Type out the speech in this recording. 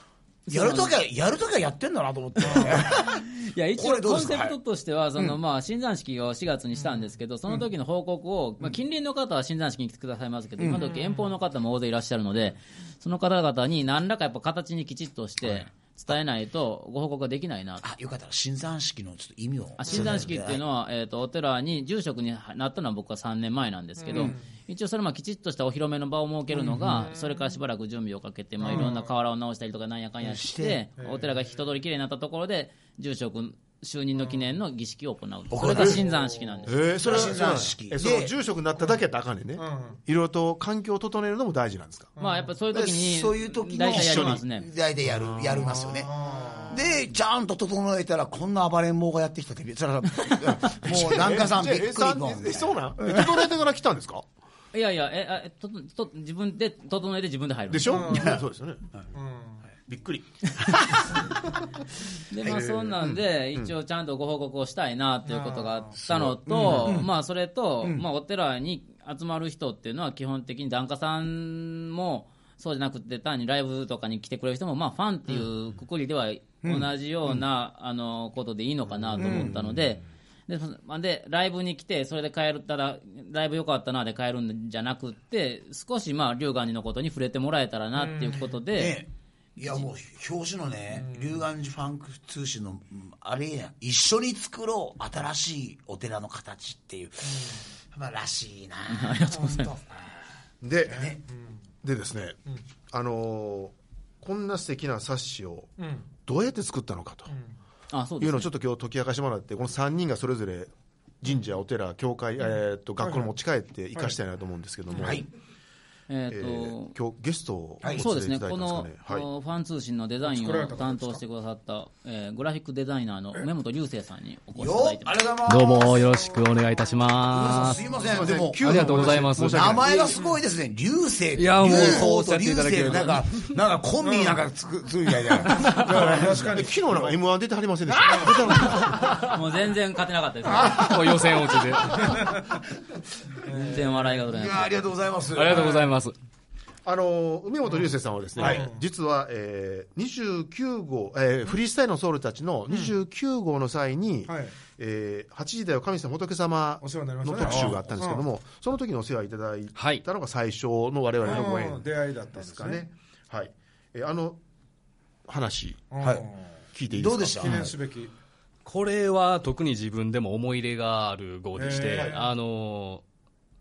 やるときはやるときはやってんだなと思っていや、一こ応れどうコでンすかセプトとしては、その、まあ、新山式を4月にしたんですけど、その時の報告を、まあ、近隣の方は新山式に来てくださいますけど、今時遠方の方も大勢いらっしゃるので、その方々に何らかやっぱ形にきちっとして伝えないとご報告ができないな と。あよかったら新山式のちょっと意味をあ新山式っていうののは、えー、とお寺に住職になったのは僕は3年前なんですけど、一応それもきちっとしたお披露目の場を設けるのが、それからしばらく準備をかけて、まあ、いろんな瓦を直したりとかなんやかんやして、お寺が人通りきれいになったところで住職就任の記念の儀式を行うと、んこれが新山式なんです。えーそれは新山式えその住職になっただけやったらあかんねんね、いろいろと環境を整えるのも大事なんですか、まあ、やっぱそういう時にそういう時の大体やりますね。大体やるやりますよねでちゃんと整えたらこんな暴れん坊がやってきたってそれはもうなんかさんびっくりえのええそうなんえ整えてから来たんですかいやいや、えあえとと自分で整えて自分で入るんでですしょ、いやそうですよね、びっくりでまあそんなんで、一応ちゃんとご報告をしたいなということがあったのと、まあそれと、まあお寺に集まる人っていうのは基本的に檀家さんもそうじゃなくて単にライブとかに来てくれる人もまあファンっていうくくりでは同じような、あのことでいいのかなと思ったので。でそまあでライブに来て、それで帰ったら、ライブ良かったなで帰るんじゃなくって、少しまあ龍眼寺のことに触れてもらえたらなっていうことで、ねいやもう表紙のね龍眼寺ファンク通信のうんあれや一緒に作ろう新しいお寺の形っていうまあらしい なありがとうございますで、でですね、あのーこんな素敵な冊子をどうやって作ったのかとあそういでうすのねをちょっと今日解き明かしてもらって、この3人がそれぞれ神社、お寺、教会、えーっと学校に持ち帰って生かしたいなと思うんですけども、はいええーとー今日ゲストをお連れいそうですね、ただいたこんですかの、ね。あはいのファン通信のデザイン作られをた方ですか担当してくださった、えーグラフィックデザイナーの梅本流星さんにお越しいよただいてあまりす。がとうございますどうもよろしくお願いいたし皆さまんすすい。ませんでも急遽ありがとうございます申し訳名ない前がすごいですね流星いやもう龍そう鳳おっしとゃって流いただけ星ればなんかなんかコンビなんか作るみたいな確か えに昨日なんか M1 出てはりませんでした。出たのもう全然勝てなかったですもう予選落ちで。あね。全然笑いが取れいなやあい。りがとうございますりがとうございます。あの梅本流星さんはですね、はい実は、えー、29号、えーフリースタイルのソウルたちの29号の際に、はいえー8時台は神様仏様お世話になりましのたね特集があったんですけども、その時にお世話いただいたのが最初の我々のごうん縁で出会いだったんですすかかね。ね。はい、えーあの話はい聞いていいですか。どうでした記念すべき。これは特に自分でも思い入れがある号でしへて、ーあの